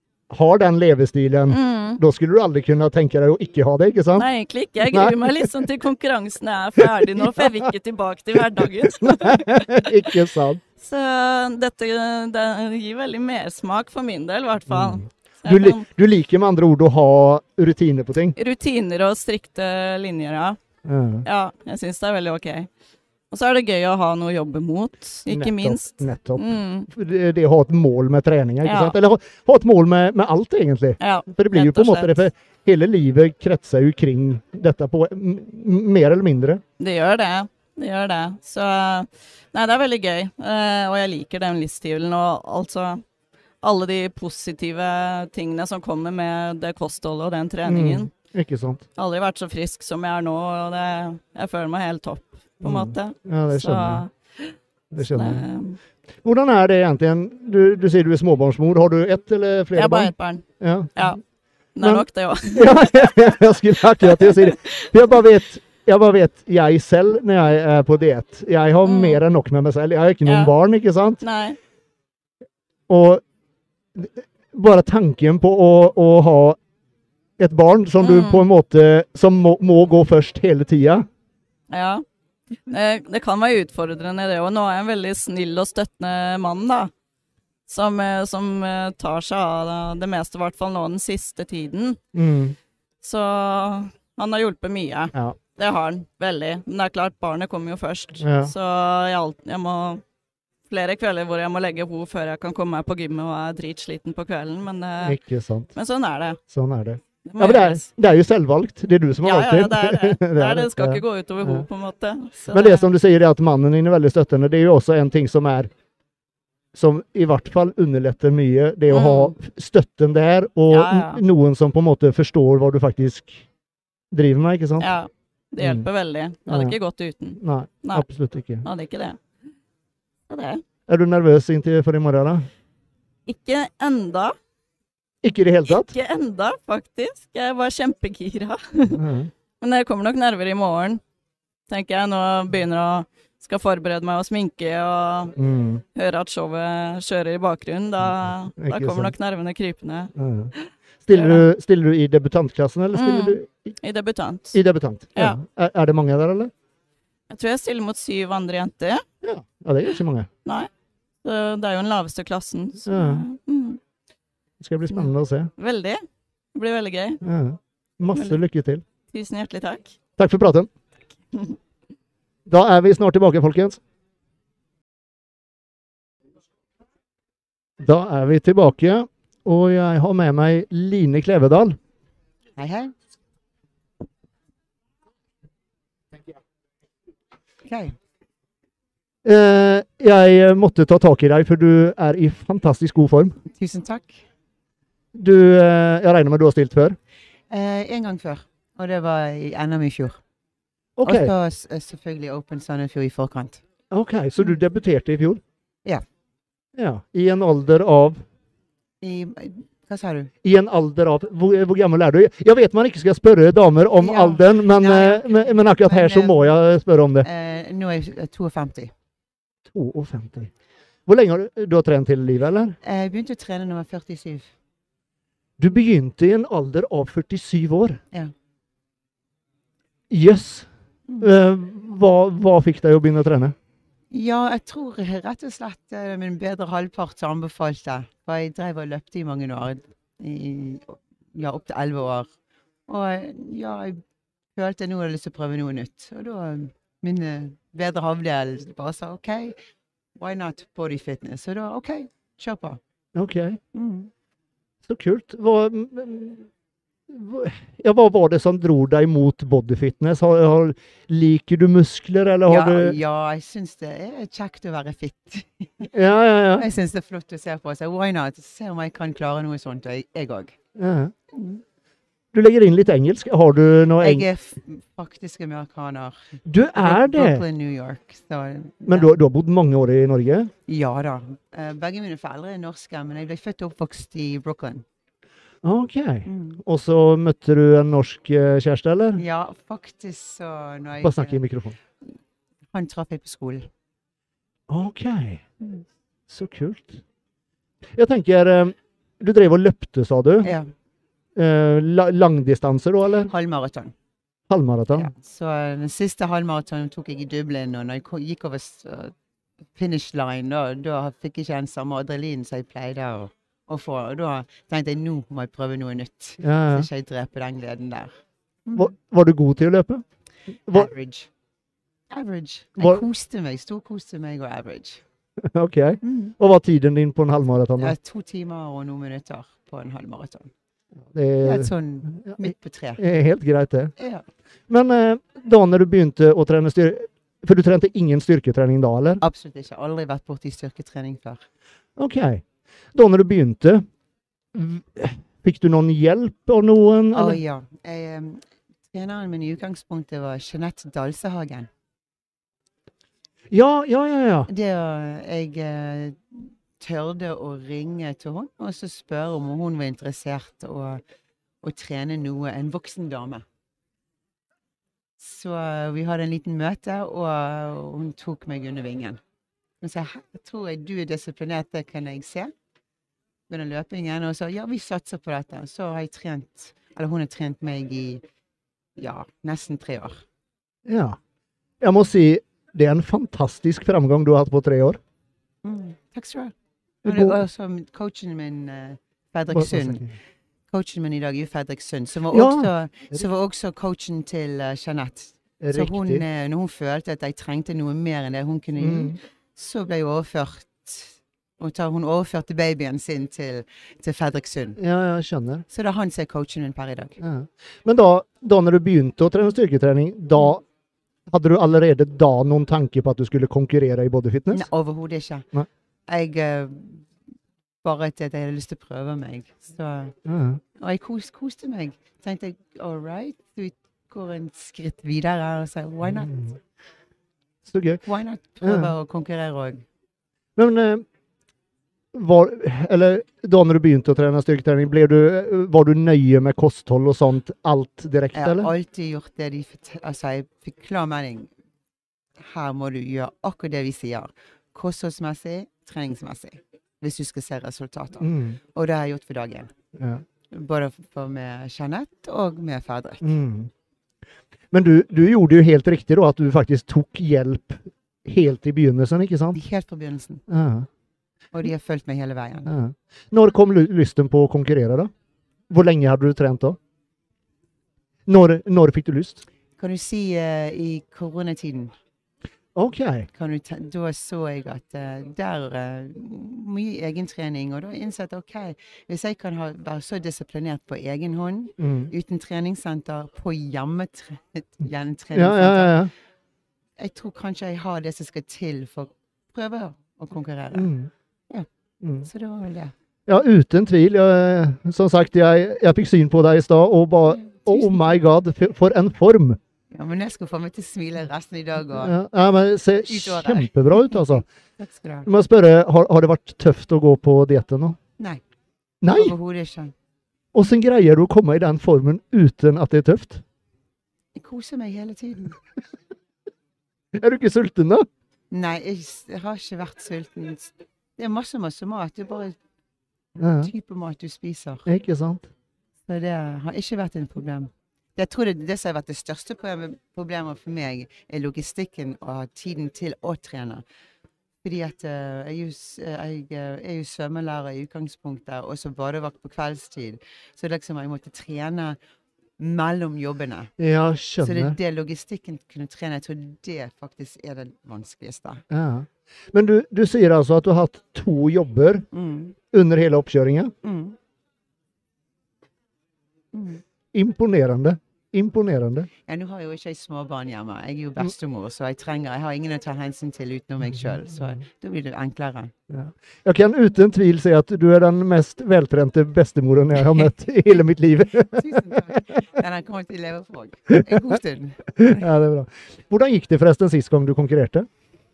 har den levestilen, Mm. da skulle du aldri kunne tenke deg å ikke ha det, ikke sant? Nei, egentlig ikke. Jeg Nei. gruer meg litt sånn til konkurransen er ferdig nå, for jeg vil ikke tilbake til hverdagen. ikke sant? Så dette det gir veldig mersmak for min del, i hvert fall. Så Mm. Du, jeg li kan- du liker med andre ord å ha rutiner på ting? Rutiner og strikte linjer, ja. Ja. Ja, jeg syns det er veldig ok. Og så er det gøy å ha noe å jobbe mot, ikke Nettopp, minst. Nettopp. Mm, Det, det å ha et mål med treninga, ikke Ja. sant? Eller ha, ha et mål med, med alt, egentlig. ja, For det blir jo rett på og en måte det, slett. for hele livet kretser jo kring dette, på, m- m- mer eller mindre. Det gjør det. Det gjør det. Så Nei, det er veldig gøy. Eh, og jeg liker den livsstilen og altså alle de positive tingene som kommer med det kostholdet og Mm. den treningen. Ikke sant? Aldri vært så frisk som jeg er nå, og det, jeg føler meg helt topp, på en Mm, måte. Ja, det Så, skjønner jeg. Det skjønner jeg. nei, Hvordan er det egentlig? Du, du sier du er småbarnsmor. Har du ett eller jeg flere er bare barn? ett barn. Ja. Ja. Det Men- er nok det òg. ja, jeg, jeg skulle akkurat til å si det. For jeg bare vet jeg bare vet jeg selv når jeg er på diett. Jeg har Mm. mer enn nok med meg selv. Jeg har ikke noen Ja. barn, ikke sant? Nei. Og bare tanken på å, å ha et barn som du Mm. på en måte som må, må gå først hele tida. Ja. Det, det kan være utfordrende, det òg. Nå er jeg en veldig snill og støttende mann, da. Som, eh, som eh, tar seg av det meste, i hvert fall nå den siste tiden. Mm. Så han har hjulpet mye. Ja. Det har han. Veldig. Men det er klart, barnet kommer jo først. Ja. Så jeg, alt- jeg må Flere kvelder hvor jeg må legge henne før jeg kan komme meg på gymmet og er dritsliten på kvelden, men, eh, Ikke sant. men sånn er det. Sånn er det. Det må Ja, men det, er, gjøres. det er jo selvvalgt. Det er du som har ja, valgt ja, det er det. det, er det. det skal ja. ikke gå utover Ja. henne, på en måte. Så Men det som du sier, er at mannen din er veldig støttende. Det er jo også en ting som er Som i hvert fall underletter mye. Det å Mm. ha støtten der, og Ja, ja. n- noen som på en måte forstår hva du faktisk driver med, ikke sant? Ja, det hjelper veldig. Det Sånn. hadde Mm. Ja. ikke gått uten. Nei, Nei. absolutt ikke. Det hadde ikke det. Så det. Er du nervøs inntil for i morgen, da? Ikke enda. Ikke i det hele tatt? Ikke enda, faktisk. Jeg var kjempegira. Nei. Men det kommer nok nerver i morgen, tenker jeg. Nå begynner jeg å skal forberede meg å sminke og Mm. høre at showet kjører i bakgrunnen. Da, da Ikke kommer sant. nok nervene krypende. Ja. mm. Stiller, du, stiller du i debutantklassen, eller stiller Mm. du i- I debutant. i debutant? Ja. Er, er det mange der, eller? Jeg tror jeg stiller mot syv andre jenter. Ja, ja det er ikke mange. Så det er jo den laveste klassen. Så, Ja. mm, Det skal bli spennende å se. veldig. Det blir veldig gøy. Ja. Masse Veldig. lykke til. Tusen hjertelig takk. Takk for praten. Da er vi snart tilbake, folkens. Da er vi tilbake, og jeg har med meg Line Klevedal. Hei, hei. Ok. Eh, Jeg måtte ta tak i deg, for du er i fantastisk god form. Tusen takk. Du, eh, jeg regner med du har stilt før? Eh, en gang før, og det var i NM i fjor. Ok, Og så s- eh, selvfølgelig Open Sandefjord i forkant. ok, så du debuterte i fjor? Mm. Ja. Ja, I en alder av I, hva sa du? i en alder av Hvor, hvor gammel er du? Jeg vet man ikke skal spørre damer om Ja. alderen, men, Ja, ja. eh, men, men akkurat her Men, så eh, må jeg spørre om det. Eh, nå er jeg 52. 52. Hvor lenge har du, du har trent hele livet, eller? Eh, Jeg begynte å trene når jeg var 47. Du begynte i en alder av 47 år. Ja. Mm. Jøss. Eh, hva, hva fikk deg å begynne å trene? Ja, jeg tror rett og slett eh, min bedre halvpart som anbefalte. For jeg drev og løpte i mange år. I, ja, opp til 11 år. Og ja, jeg følte nå hadde jeg lyst til å prøve noe nytt. Og da eh, min eh, bedre halvdel bare sa OK, why not body fitness? Og da OK, kjør på. Ok, Mm. så kult. Hva, m- m- hva- ja, hva var det som dro deg mot bodyfitness? Har, har, liker du muskler, eller Ja, har du ja, jeg syns det er kjekt å være fit. Ja, ja, ja. Jeg syns det er flott å se på. Så why not? Se om jeg kan klare noe sånt, og jeg òg. Ja. Du legger inn litt engelsk. Har du noe engelsk? Jeg er f- faktisk amerikaner. Du er det! Brooklyn, New York. Så, Men du, ja. har- du har bodd mange år i Norge? Ja da. Eh, Begge mine foreldre er norske, men jeg ble født og oppvokst i Brooklyn. Ok. Og så møtte du en norsk eh, kjæreste, eller? Ja, faktisk så når Bare snakk i jeg, mikrofonen. Han traff jeg på skolen. Ok. Mm. Så kult. Jeg tenker eh, Du drev og løpte, sa du. Ja, Eh, la- Langdistanse, da, eller? Halvmaraton. Halvmaraton? Ja. Så eh, den siste halvmaratonen tok jeg i Dublin, og når jeg ko- gikk over s- eh, finish line, da, da fikk jeg ikke den samme adrenalin som jeg pleide å, å få. Og da tenkte jeg nå må jeg prøve noe nytt. Ja, Så ja. ikke jeg dreper den gleden der. Mm. Var, var du god til å løpe? Hva- Average. Average. Hva- Jeg koste meg. Storkoste meg og average. Ok. Og var tiden din på en halvmaraton? da? Det er to timer og noen minutter på en halv maraton. Det Det er er et sånn ja, midt på tre. er helt greit, det. Ja. Men eh, da når du begynte å trene styrke For du trente ingen styrketrening da, eller? Absolutt ikke. Aldri vært borti styrketrening før. Ok. Da når du begynte, v- fikk du noen hjelp av noen? Å Eller? ja. Jeg, em, treneren min i utgangspunktet var Jeanette Dalsehagen. Ja, ja, ja. ja. Det å- jeg eh, tørde å ringe til henne og så spørre om hun var interessert å, å trene noe, en voksen dame. Så eh, vi hadde en liten møte, og hun tok meg under vingen. Hun sa «Hæ, jeg tror jeg du er disiplinert, det kan jeg se. Under løpingen. Og sa ja, vi satser på dette. Så har jeg trent, eller hun har trent meg i ja, nesten tre år. ja. Jeg må si det er en fantastisk framgang du har hatt på tre år. Takk skal du ha. Du Og Mm. det går- var også coachen min, eh, Fredrik Bare- Sund. Coachen min i dag er jo Fredrik Sund, som var, Ja. også, som var også coachen til eh, Jeanette. Så hun, Riktig. eh, når hun følte at jeg trengte noe mer enn det hun kunne gi, Mm. så ble jeg overført Og tar, hun overførte babyen sin til, til Fredriksund. Ja, jeg skjønner. Så det er han som er coachen min per i dag. Ja. Men da, da når du begynte å trene styrketrening, da hadde du allerede da noen tanke på at du skulle konkurrere i bodyfitness? Nei, overhodet ikke. Nei. Jeg eh, bare at jeg hadde lyst til å prøve meg. Så, Ja. og jeg kos, koste meg. Tenkte jeg all right, vi går en skritt videre. Og så why not? Mm. Så gøy. Why not prøve å konkurrere òg? Men eh, var, eller, da når du begynte å trene styrketrening, ble du, var du nøye med kosthold og sånt alt direkte, Jeg har eller? alltid gjort det de forteller Altså, jeg fikk klar melding. Her må du gjøre akkurat det vi sier. Kostholdsmessig, treningsmessig. Hvis du skal se resultater. Mm. Og det har jeg gjort for dagen. Ja. Både for med Jeanette og med Fredrik. Mm. Men du, du gjorde jo helt riktig da, at du faktisk tok hjelp helt i begynnelsen, ikke sant? Helt fra begynnelsen. Ja, Og de har fulgt meg hele veien. ja. Når kom lu- lysten på å konkurrere, da? Hvor lenge hadde du trent da? Når, når fikk du lyst? Kan du si eh, i koronatiden OK. kan du ta, Da så jeg at eh, der eh, Mye egentrening. Og da innså jeg at OK, hvis jeg kan ha, være så disiplinert på egen hånd Mm. uten treningssenter på hjemmetre- hjemmetreningssenter. Ja, ja, ja. ja. Jeg tror kanskje jeg har det som skal til for å prøve å konkurrere. Mm. Ja. Mm. Så det var vel det. Ja, uten tvil. Jeg, som sagt, jeg, jeg fikk syn på deg i stad, og bare Oh Mm, Tusen- my god, f- for en form! Ja, men jeg skal få meg til å smile resten i dag òg. Ja, ja, men det ser Utover. kjempebra ut, altså. Takk skal du ha. Jeg må spørre, har, har det vært tøft å gå på dietten nå? Nei, Nei! overhodet ikke. Åssen greier du å komme i den formen uten at det er tøft? Jeg koser meg hele tiden. Er du ikke sulten, da? Nei, jeg, s- jeg har ikke vært sulten. Det er masse, masse mat. Det er bare Ja, type mat du spiser. ikke sant? Så det har ikke vært et problem. Jeg tror det, det som har vært det største problemet, problemet for meg, er logistikken og å ha tiden til å trene. Fordi at eh, jeg, er jo s- eh, jeg eh, er jo svømmelærer i utgangspunktet, og så badevakt på kveldstid. Så liksom jeg måtte trene mellom jobbene. Ja, Så det skjønner. er det logistikken kunne trene. Jeg tror det faktisk er det vanskeligste. Ja. Men du, du sier altså at du har hatt to jobber Mm. under hele oppkjøringen? Mm. Mm. Imponerende. Imponerende. Ja, nå har jo ikke jeg småbarn hjemme. Jeg er jo bestemor, så jeg trenger Jeg har ingen å ta hensyn til utenom meg sjøl, så da blir det enklere. Jeg kan uten tvil si at du er den mest veltrente bestemoren jeg har møtt i hele mitt liv. Tusen takk. Den her kommer jeg til å leve på en god stund. Ja, det er bra. Hvordan gikk det forresten sist gang du konkurrerte?